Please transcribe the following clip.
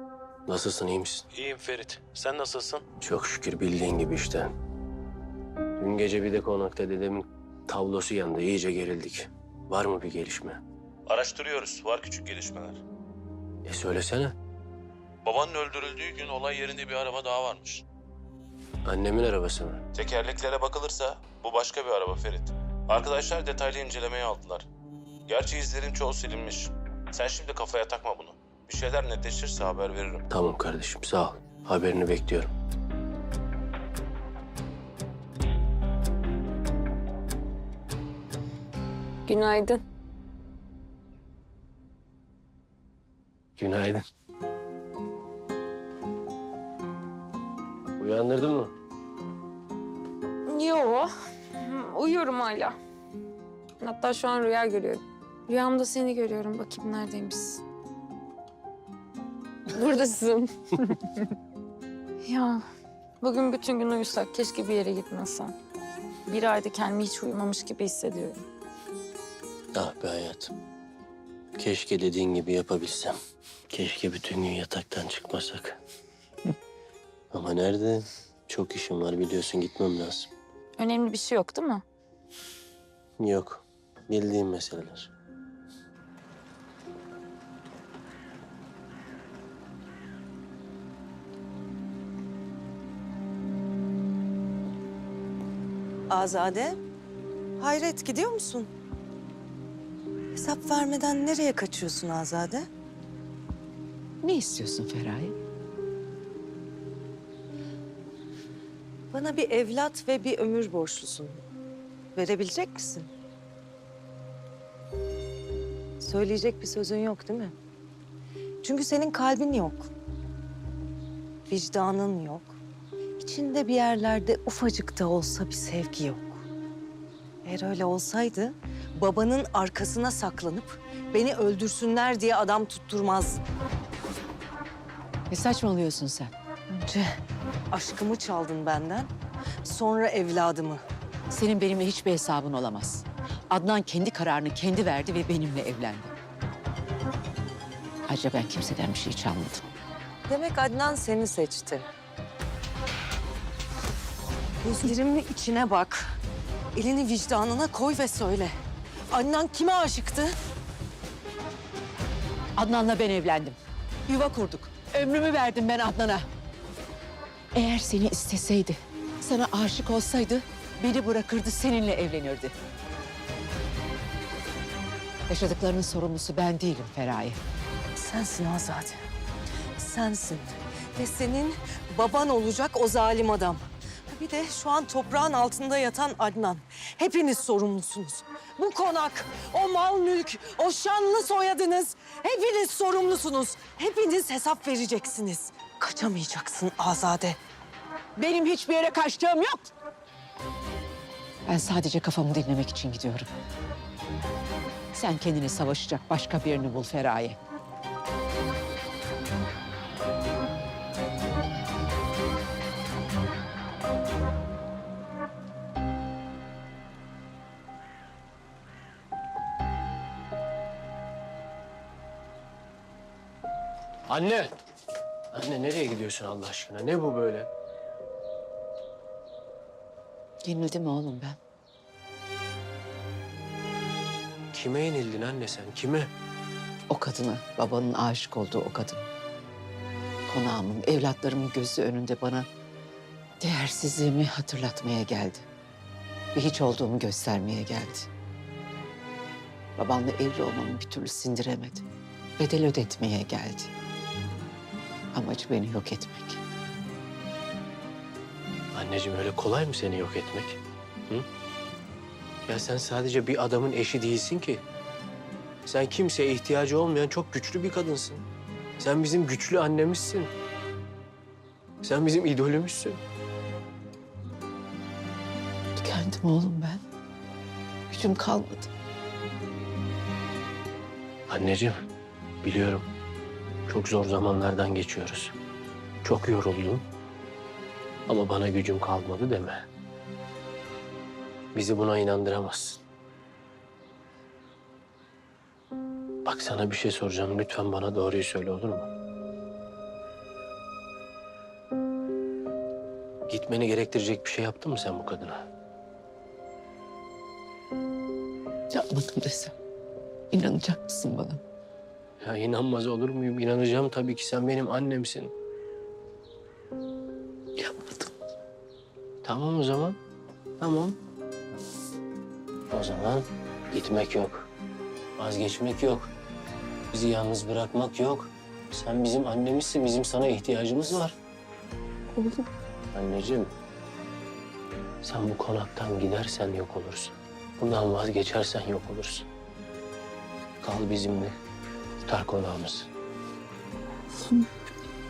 Nasılsın, iyi misin? İyiyim Ferit. Sen nasılsın? Çok şükür bildiğin gibi işte. Dün gece bir de konakta dedemin tablosu yandı. İyice gerildik. Var mı bir gelişme? Araştırıyoruz. Var küçük gelişmeler. E söylesene. Babanın öldürüldüğü gün olay yerinde bir araba daha varmış. Annemin arabası mı? Tekerleklere bakılırsa bu başka bir araba Ferit. Arkadaşlar detaylı incelemeye aldılar. Gerçi izlerin çoğu silinmiş. Sen şimdi kafaya takma bunu. Bir şeyler netleşirse haber veririm. Tamam kardeşim, sağ ol. Haberini bekliyorum. Günaydın. Günaydın. Uyandırdın mı? Yo, uyuyorum hala. Hatta şu an rüya görüyorum. Rüyamda seni görüyorum. Bakayım neredeymişsin? Buradasın. ya, bugün bütün gün uyusak. Keşke bir yere gitmesem. Bir ayda kendimi hiç uyumamış gibi hissediyorum. Ah be hayatım. Keşke dediğin gibi yapabilsem. Keşke bütün gün yataktan çıkmasak. Ama nerede? Çok işim var biliyorsun gitmem lazım. Önemli bir şey yok değil mi? Yok. Bildiğim meseleler. Azade, hayret gidiyor musun? Hesap vermeden nereye kaçıyorsun Azade? Ne istiyorsun Feraye? Bana bir evlat ve bir ömür borçlusun. Verebilecek misin? Söyleyecek bir sözün yok değil mi? Çünkü senin kalbin yok. Vicdanın yok. İçinde bir yerlerde ufacık da olsa bir sevgi yok. Eğer öyle olsaydı babanın arkasına saklanıp beni öldürsünler diye adam tutturmaz. Ne saçmalıyorsun sen? Önce aşkımı çaldın benden, sonra evladımı. Senin benimle hiçbir hesabın olamaz. Adnan kendi kararını kendi verdi ve benimle evlendi. Ayrıca ben kimseden bir şey çalmadım. Demek Adnan seni seçti. Gözlerimin içine bak. Elini vicdanına koy ve söyle. Adnan kime aşıktı? Adnan'la ben evlendim. Yuva kurduk. Ömrümü verdim ben Adnan'a. Eğer seni isteseydi, sana aşık olsaydı beni bırakırdı, seninle evlenirdi. Yaşadıklarının sorumlusu ben değilim Feraye. Sensin Azade. Sensin. Ve senin baban olacak o zalim adam. Bir de şu an toprağın altında yatan Adnan. Hepiniz sorumlusunuz. Bu konak, o mal mülk, o şanlı soyadınız. Hepiniz sorumlusunuz. Hepiniz hesap vereceksiniz. Kaçamayacaksın Azade. Benim hiçbir yere kaçtığım yok. Ben sadece kafamı dinlemek için gidiyorum. Sen kendini savaşacak başka birini bul Feraye. Anne! Anne nereye gidiyorsun Allah aşkına? Ne bu böyle? Yenildim oğlum ben. Kime yenildin anne sen? Kime? O kadına, babanın aşık olduğu o kadın. Konağımın, evlatlarımın gözü önünde bana değersizliğimi hatırlatmaya geldi. Ve hiç olduğumu göstermeye geldi. Babanla evli olmamı bir türlü sindiremedi. Bedel ödetmeye geldi. Amacı beni yok etmek. Anneciğim öyle kolay mı seni yok etmek? Hı? Ya sen sadece bir adamın eşi değilsin ki. Sen kimseye ihtiyacı olmayan çok güçlü bir kadınsın. Sen bizim güçlü annemizsin. Sen bizim idolümüzsün. Tükendim oğlum ben. Gücüm kalmadı. Anneciğim, biliyorum. Çok zor zamanlardan geçiyoruz. Çok yoruldum. Ama bana gücüm kalmadı deme. Bizi buna inandıramazsın. Bak sana bir şey soracağım. Lütfen bana doğruyu söyle olur mu? Gitmeni gerektirecek bir şey yaptın mı sen bu kadına? Yapmadım desem. İnanacak mısın bana? Ya inanmaz olur muyum? İnanacağım tabii ki sen benim annemsin. Yapmadım. Tamam o zaman. Tamam. O zaman gitmek yok. Vazgeçmek yok. Bizi yalnız bırakmak yok. Sen bizim annemizsin. Bizim sana ihtiyacımız var. Oğlum. Anneciğim. Sen bu konaktan gidersen yok olursun. Bundan vazgeçersen yok olursun. Kal bizimle. Tutar konağımız.